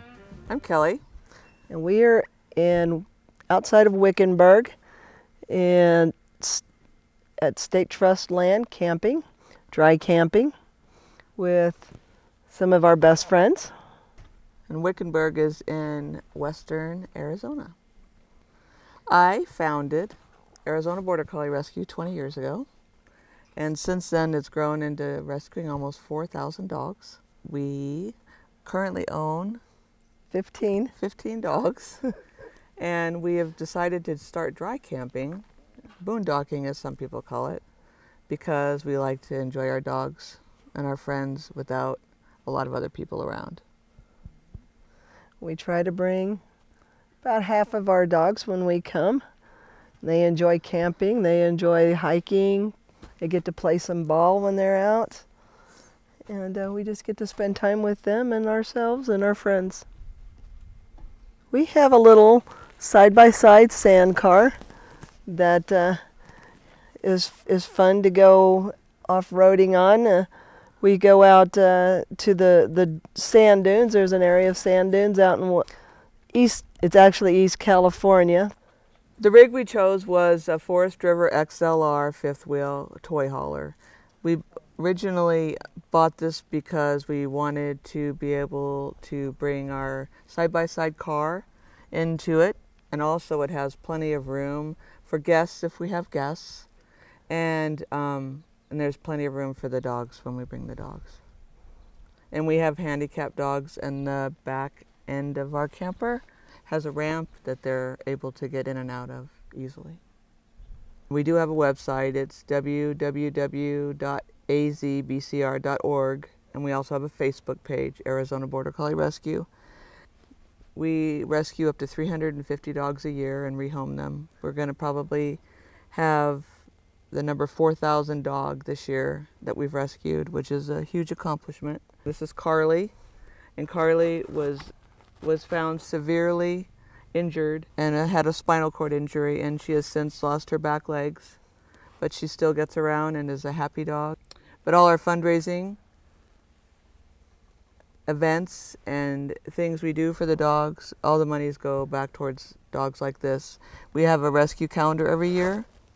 I'm Kelly. and we are in outside of Wickenburg, and at State Trust Land camping, dry camping, with some of our best friends. And Wickenburg is in western Arizona. I founded Arizona Border Collie Rescue 20 years ago. And since then, it's grown into rescuing almost 4,000 dogs. We currently own 15. 15 dogs. and we have decided to start dry camping, boondocking as some people call it, because we like to enjoy our dogs and our friends without a lot of other people around. We try to bring about half of our dogs when we come. They enjoy camping, they enjoy hiking, they get to play some ball when they're out. And uh, we just get to spend time with them and ourselves and our friends. We have a little side by side sand car that uh, is is fun to go off roading on. Uh, we go out uh, to the the sand dunes. There's an area of sand dunes out in east. It's actually East California. The rig we chose was a Forest River XLR fifth wheel toy hauler. We originally bought this because we wanted to be able to bring our side by side car into it, and also it has plenty of room for guests if we have guests, and um, and there's plenty of room for the dogs when we bring the dogs. And we have handicapped dogs, in the back end of our camper has a ramp that they're able to get in and out of easily. We do have a website. It's www.azbcr.org, and we also have a Facebook page, Arizona Border Collie Rescue. We rescue up to 350 dogs a year and rehome them. We're going to probably have the number 4,000 dog this year that we've rescued, which is a huge accomplishment. This is Carly, and Carly was was found severely injured and uh, had a spinal cord injury, and she has since lost her back legs, but she still gets around and is a happy dog. But all our fundraising events and things we do for the dogs, all the monies go back towards dogs like this. We have a rescue calendar every year